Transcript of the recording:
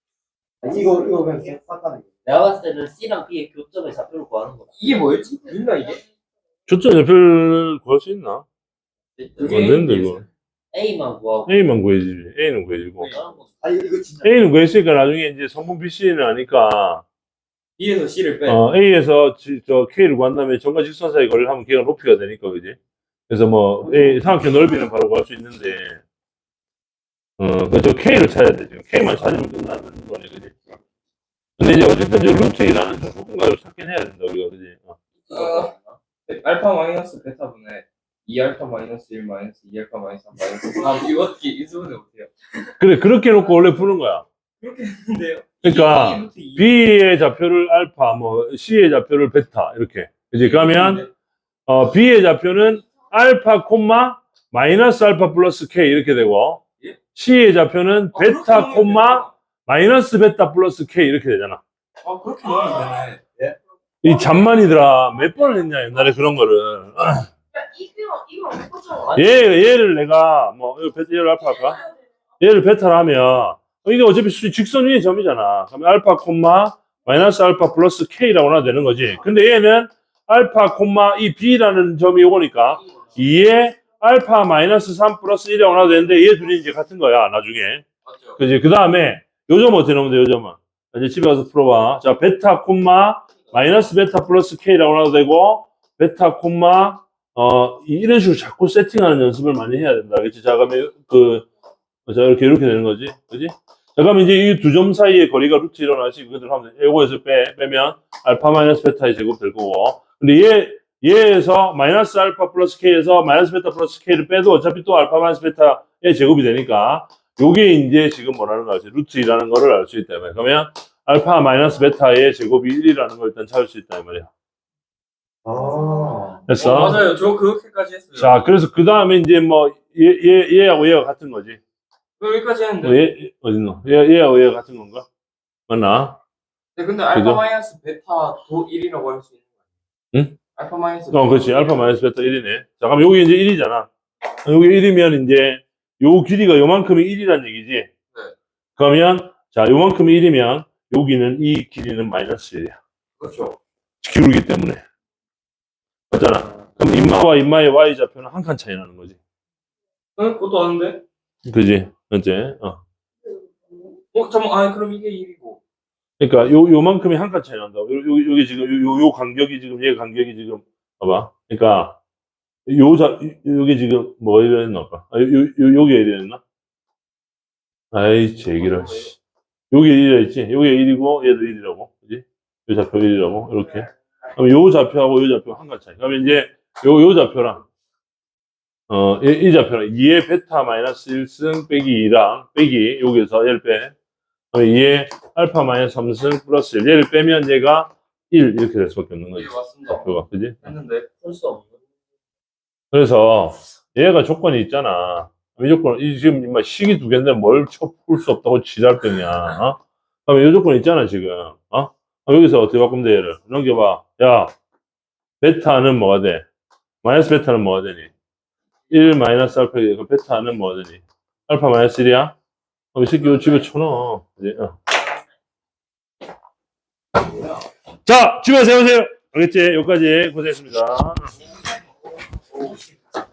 아, 이거 이거 그냥 싹간이 내가 봤을 때는 C랑 B의 교점의 좌표를 구하는 거다. 이게 뭐였지? 있나 이게? 초점 옆을 구할 수 있나? 안 되는데, 이거. A만 구하고 A만 구해지지. A는 구해지고. 다른 건아 이거 이거 진짜 A는 구했으니까 나중에 이제 성분 BC는 아니까, B에서 C를 빼. 어, A에서 지- 저 K를 구한 다음에 정과 직선 사이 거리를 하면 걔가 높이가 되니까, 그지? 그래서 뭐, A, 삼각형 넓이는 바로 구할 수 있는데, 어, 그저 K를 찾아야 돼, 지금. K만 찾으면 끝나는 거네, 그지? 근데 이제 어쨌든 저 루트 2라는 저 조건가를 찾긴 해야 된다, 우리가, 그지? 어. 어, 알파 마이너스 베타분의 2 알파 마이너스 1 마이너스 2 알파 마이너스 3 마이너스 3 이거 어떻게 인수분해 어때요? 그래, 그렇게 놓고 원래 푸는 거야. 그렇게 했는데요. 그러니까, 이게 루트 2. B의 좌표를 알파, 뭐, C의 좌표를 베타, 이렇게. 이제 그러면, 어, B의 좌표는 알파, 콤마, 마이너스 알파 플러스 K 이렇게 되고, 예? C의 좌표는 아, 베타, 콤마. 마이너스 베타 플러스 K 이렇게 되잖아. 아 그렇게 넣으면 되네. 이 잠만이더라. 몇 번을 했냐, 옛날에 그런 거를. 이거 이거 어쩌고. 얘, 얘를 내가, 뭐, 이거 베타, 얘를 알파 할까? 얘를 베타로 하면, 이게 어차피 수- 직선 위의 점이잖아. 그러면 알파, 콤마, 마이너스 알파 플러스 K라고 하나 되는 거지. 근데 얘는 알파, 콤마, 이 B라는 점이 오니까, 2에 알파 마이너스 3 플러스 1이라고 하나 되는데, 얘 둘이 이제 같은 거야, 나중에. 맞죠? 그지? 그 다음에, 요점 어떻게 넣으면 돼, 요 점은? 이제 집에 가서 풀어봐. 자, 베타, 콤마, 마이너스 베타 플러스 K라고 하나 되고, 베타, 콤마, 어, 이- 이런 식으로 자꾸 세팅하는 연습을 많이 해야 된다. 그치? 자, 그러면 그, 자, 이렇게, 이렇게 되는 거지. 그지? 자, 그러면 이제 이 두 점 사이의 거리가 루트 일어나시, 그대로 하면 돼. 요거에서 빼, 빼면, 알파 마이너스 베타의 제곱 될 거고. 근데 얘, 얘에서 마이너스 알파 플러스 K에서 마이너스 베타 플러스 K를 빼도 어차피 또 알파 마이너스 베타의 제곱이 되니까, 요게 이제 지금 뭐라는 거지? 루트 2라는 거를 알 수 있다. 그러면, 알파 마이너스 베타의 제곱이 1이라는 걸 일단 찾을 수 있다. 이 말이야. 아 됐어? 어, 맞아요. 저 그렇게까지 했어요. 자, 그래서 그 다음에 이제 뭐, 얘, 얘, 얘하고 얘가 같은 거지. 여기까지 뭐 했는데. 얘, 얘, 어딨노? 얘, 얘하고 얘가 같은 건가? 맞나? 네, 근데 알파 그죠? 마이너스 베타 도 1이라고 할 수 있는 거예요. 응? 알파 마이너스. 어, 그렇지. 알파 마이너스 베타 1이네. 자, 그럼 여기 이제 1이잖아. 여기 1이면 이제, 요 길이가 요만큼이 1이란 얘기지. 그러면, 자, 요만큼이 1이면, 여기는 이 길이는 마이너스 1이야. 그렇죠. 기울기 때문에. 맞잖아. 그럼 인마와 인마의 y 좌표는 한 칸 차이 나는 거지. 응, 그것도 아는데. 그지? 어째? 어. 어, 잠깐, 아, 그럼 이게 1이고. 그러니까 요 요만큼이 한 칸 차이 난다고. 요, 요, 여기 지금 요, 요, 요 간격이 지금 얘 간격이 지금 봐봐. 그러니까 요 자, 여기 지금 뭐가 이랬나 봐. 아, 요, 요, 요 여기 이랬나? 아이 제기를 씨. 여기 1이라 했지. 여기 1이고 얘도 1이라고. 그지? 요 좌표 1이라고. 이렇게. 그럼 요 좌표하고 요 좌표 한칸 차이. 그러면 이제 요, 요 좌표랑 어, 이, 이 좌표랑 2의 베타 마이너스 1승 빼기 2랑 빼기 여기서 얘를 빼. 그러면 2의 알파 마이너스 3승 플러스 1. 얘를 빼면 얘가 1 이렇게 될 수밖에 없는 거지. 네, 맞습니다. 좌표가. 그지? 했는데. 풀수 없는 그래서 얘가 조건이 있잖아. 이 조건, 이 지금 인마 식이 두 개인데 뭘 쳐 풀 수 없다고 지랄병이야. 어? 그럼 이 조건 있잖아, 지금. 어? 그럼 여기서 어떻게 바꾸면 돼, 얘를? 넘겨봐. 야, 베타는 뭐가 돼? 마이너스 베타는 뭐가 되니? 1 마이너스 알파, 그 베타는 뭐가 되니? 알파 마이너스 1이야? 그럼 이 새끼 이거 집에 쳐넣어. 이제, 어. 자, 집에 세우세요. 알겠지? 여기까지 고생했습니다.